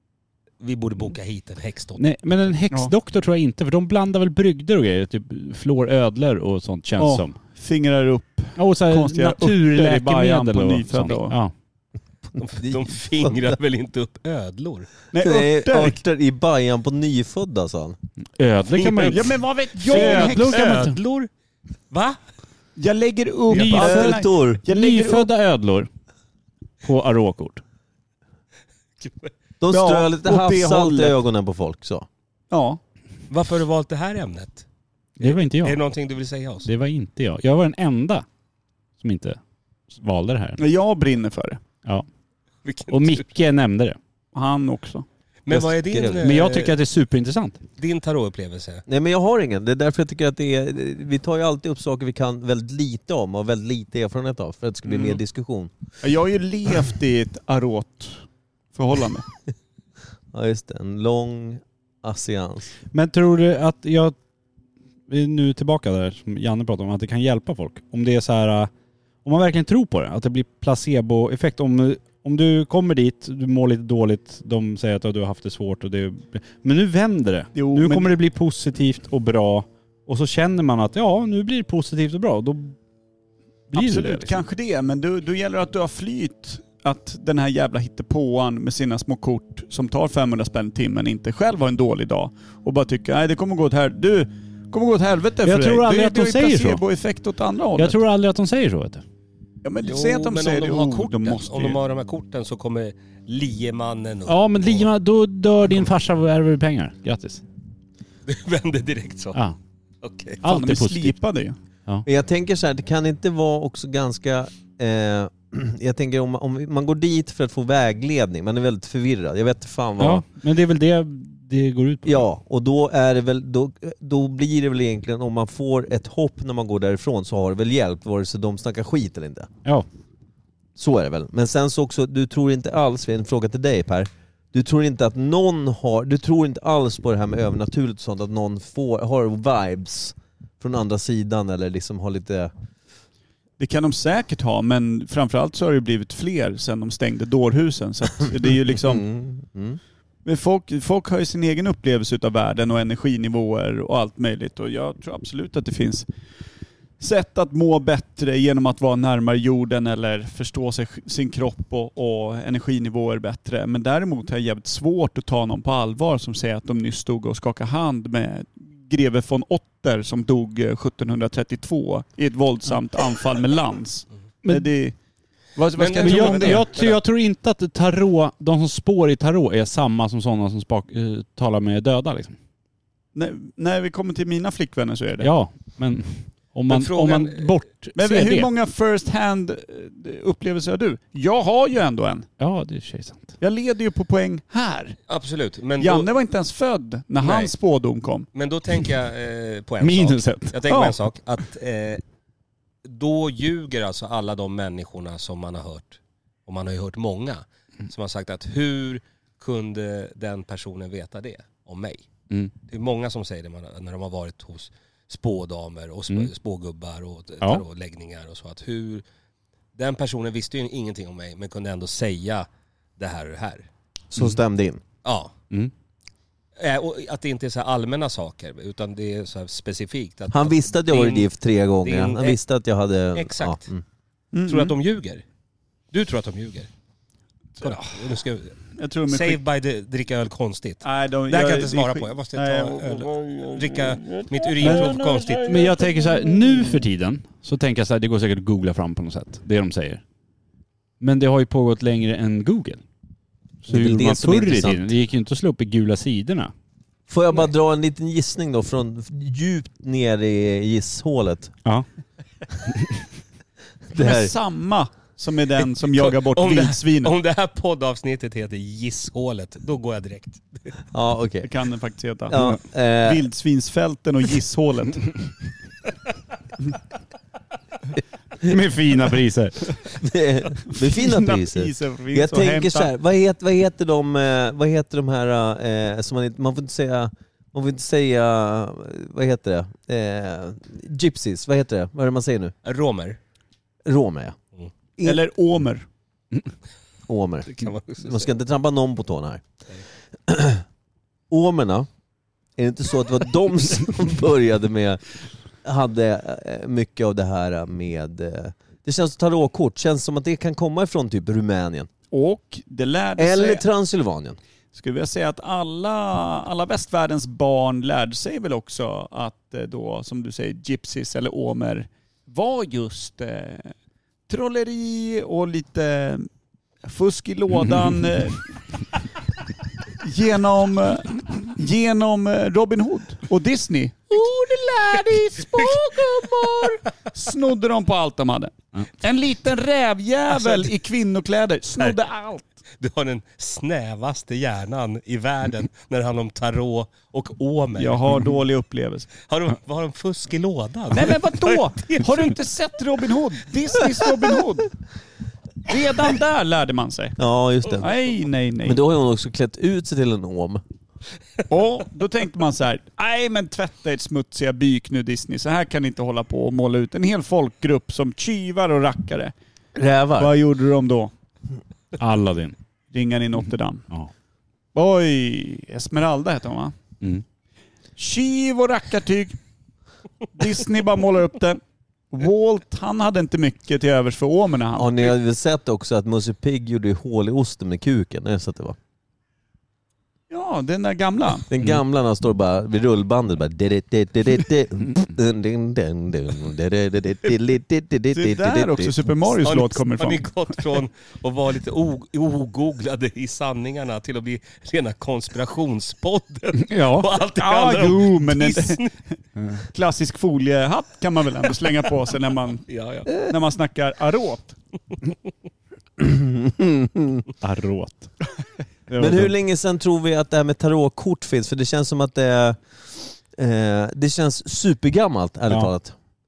vi borde boka hit en häxdotter. Nej, men en häxdoktor tror jag inte, för de blandar väl brygder och grejer. Typ flårödlor och sånt känns Ja. som. Fingrar upp. Ja, och så här Konstiga örter i bajan naturläkemedel på och nyfödda sånt. och- Ja. De, de fingrar väl inte upp ödlor? Nej, Nej, örter. örter i bajan på alltså. nyfödda sa han. Ödlor kan man ju... Ja men vad vet jag? Ödlor kan man inte... Ödlor? Va? Jag lägger upp... Nyfödda, Örtor! Jag lägger upp... nyfödda ödlor på aråkort. De Ja, strör lite åt det havssalt i hållet. ögonen på folk så. Ja. Varför har du valt det här ämnet? Det var inte Är det jag. någonting du vill säga oss? Det var inte jag. Jag var den enda som inte valde det här. Jag brinner för det. Ja. Vilken Och tur. Micke nämnde det. Han också. Men vad är din, Skrev. eh, Men jag tycker att det är superintressant. din tarotupplevelse? Nej men jag har ingen. Det är därför jag tycker att det är... Vi tar ju alltid upp saker vi kan väldigt lite om och väldigt lite erfarenhet av för att det ska bli Mm. mer diskussion. Jag har ju levt i ett arot förhållande. Ja just det, en lång assians. Men tror du att jag, vi är nu tillbaka där som Janne pratade om, att det kan hjälpa folk? Om det är så här, äh, om man verkligen tror på det, att det blir placeboeffekt. Om, äh, om du kommer dit, du mår lite dåligt, de säger att "Ja, du har haft det svårt och det... Men nu vänder det. Jo, nu men- kommer det bli positivt och bra. Och så känner man att ja, nu blir det positivt och bra. Då blir det Absolut, det. liksom. kanske det. Men då, då gäller det att du har flyt. Att den här jävla hittepåan med sina små kort som tar 500 spänn i timmen inte själv har en dålig dag. Och bara tycker nej det kommer gå åt här. Du, kommer gå åt helvete för Jag dig. tror aldrig det, att de säger så. Det är ju placeboeffekt åt andra hållet. Jag tror aldrig att de säger så vet du. ja, men säg att de men säger om de det. har Oh, korten, de måste om ju. de har de här korten så kommer liemannen upp. Ja men Lima, då dör din farsa och ärver pengar. Grattis. Det vände direkt så. Ja. Okej. Fan, Allt de är är positivt. slipade ju. Men jag tänker så här, det kan inte vara också ganska... Eh, jag tänker om, om man går dit för att få vägledning, man är väldigt förvirrad. Jag vet inte fan vad... Ja, men det är väl det det går ut på. Ja, och då, är det väl, då, då blir det väl egentligen, om man får ett hopp när man går därifrån så har det väl hjälpt, vare sig de snackar skit eller inte. Ja. Så är det väl. Men sen så också, du tror inte alls, en fråga till dig Per, du tror inte att någon har, du tror inte alls på det här med övernaturligt och sånt, att någon får, har vibes från andra sidan eller liksom har lite... Det kan de säkert ha, men framförallt så har det blivit fler sen de stängde dårhusen. Så att det är ju liksom, Mm, mm. men folk, folk har ju sin egen upplevelse utav världen och energinivåer och allt möjligt. Och jag tror absolut att det finns sätt att må bättre genom att vara närmare jorden eller förstå sig, sin kropp och, och energinivåer bättre. Men däremot har jag jävligt svårt att ta någon på allvar som säger att de nyss stod och skakade hand med greve von Otter som dog eh, 1732 i ett våldsamt anfall med lans. Men det, vad, vad ska Men jag, Men tro jag, om jag, det? jag, tror- jag tror inte att tarot, de som spår i tarot är samma som sådana som spak, eh, talar med döda. Liksom. När, när vi kommer till mina flickvänner så är det. Ja, men om man, Men frågan- om man bort Men ser hur det. många first hand eh, upplevelser har du? Jag har ju ändå en. Ja, det är i och för sig sant. Jag leder ju på poäng här. Absolut. Men Janne då, var inte ens född när Nej. hans spådom kom. men då tänker jag eh, på en sak. Minuset. Jag tänker på Ja. en sak. Att, eh, då ljuger alltså alla de människorna som man har hört, och man har ju hört många, Mm. som har sagt att hur kunde den personen veta det om mig? Mm. Det är många som säger det man- när de har varit hos spådamer och sp- Mm. spågubbar och t- Ja. tarotläggningar och så. Att hur, den personen visste ju ingenting om mig men kunde ändå säga det här och det här. Som stämde in. Ja. Mm. Eh, Och att det inte är så här allmänna saker utan det är så här specifikt. Att, Han visste att jag varit din- gift tre gånger. din- Han visste att jag hade... Exakt. Ja, mm. Mm. Tror du att de ljuger? Du tror att de ljuger? Kolla, nu ska jag, Jag tror de är save skit... by the, dricka öl konstigt. Nej, de, Det här kan jag det är inte svara skit- på. Jag måste Nej, ta öl. Dricka mitt urinprov Men- konstigt. Men jag tänker så här, nu för tiden så tänker jag så här, det går säkert att googla fram på något sätt, det de säger. Men det har ju pågått längre än Google. Så Det är hur det man som är förr i intressant. tiden, det gick ju inte att slå upp i gula sidorna. Får jag bara dra en liten gissning då från djupt ner i gisshålet? Ja. Det här. Men samma som är den som jagar bort vildsvinet. Om det här poddavsnittet heter Gisshålet, då går jag direkt. Ja, okej. Det kan den faktiskt heta. Ja, eh, Vildsvinsfälten och gisshålet. Med fina priser. med fina priser. Jag tänker så här, vad heter, vad heter, de, eh, vad heter de här eh, som man inte, man får inte säga, man får inte säga, eh, vad heter det, eh, gypsies, vad heter det, vad är det man säger nu? Romer. Romer ja. Eller åmer. Romer. Det kan man Mm. också Man ska säga. inte trampa någon på tårna här. Romerna, är det inte så att det var de som började med, hade eh, mycket av det här med, eh, det känns som tarotkort, känns som att det kan komma ifrån typ Rumänien. Och det lärde Eller sig... Transylvanien. Skulle jag säga att alla, alla västvärldens barn lärde sig väl också att eh, då, som du säger, gypsies eller åmer var just eh, trolleri och lite fusk i lådan eh, genom, eh, genom eh, Robin Hood och Disney. Oh, det lärde spågummor! Snodde de på allt de hade. En liten rävjävel i kvinnokläder snodde allt. Du har den snävaste hjärnan i världen när det handlar om tarot och åmer. Jag har dålig upplevelse. Har, de, har de fusk i lådan? Nej men vadå? Har du inte sett Robin Hood? Disneys Robin Hood? Redan där lärde man sig. Ja, just det. Nej, nej, nej. Men då har hon också klätt ut sig till en om. Och då tänkte man så här, nej men tvätta ert smutsiga byk nu Disney. Så här kan ni inte hålla på och måla ut en hel folkgrupp som tjuvar och rackare. Rävar. Vad gjorde de då? Aladdin. Ringade i Notre Dame. Ja. Oj, Esmeralda hette hon va? Mm. Tjuv och rackartyg. Disney bara målar upp det. Walt, han hade inte mycket till övers för åmerna han. Har ni väl sett också att Musse Pigg gjorde ju hål i osten med kuken? Är det så att det var? Ja, den där gamla. Den gamla när han står bara vid rullbandet bara... Det Det är där också Super Marios Har ni- låt kommer Har ifrån. ni gått från att vara lite o- ogooglade i sanningarna till att bli rena konspirationspodden? Ja. Och allt det Ja, handlar om jo, men en Disney. klassisk foliehatt kan man väl ändå slänga på sig när man, Ja, ja. när man snackar aråt. Arråt. Men hur länge sedan tror vi att det här med tarotkort finns? För det känns som att det är... eh, Det känns supergammalt, ärligt Ja. talat.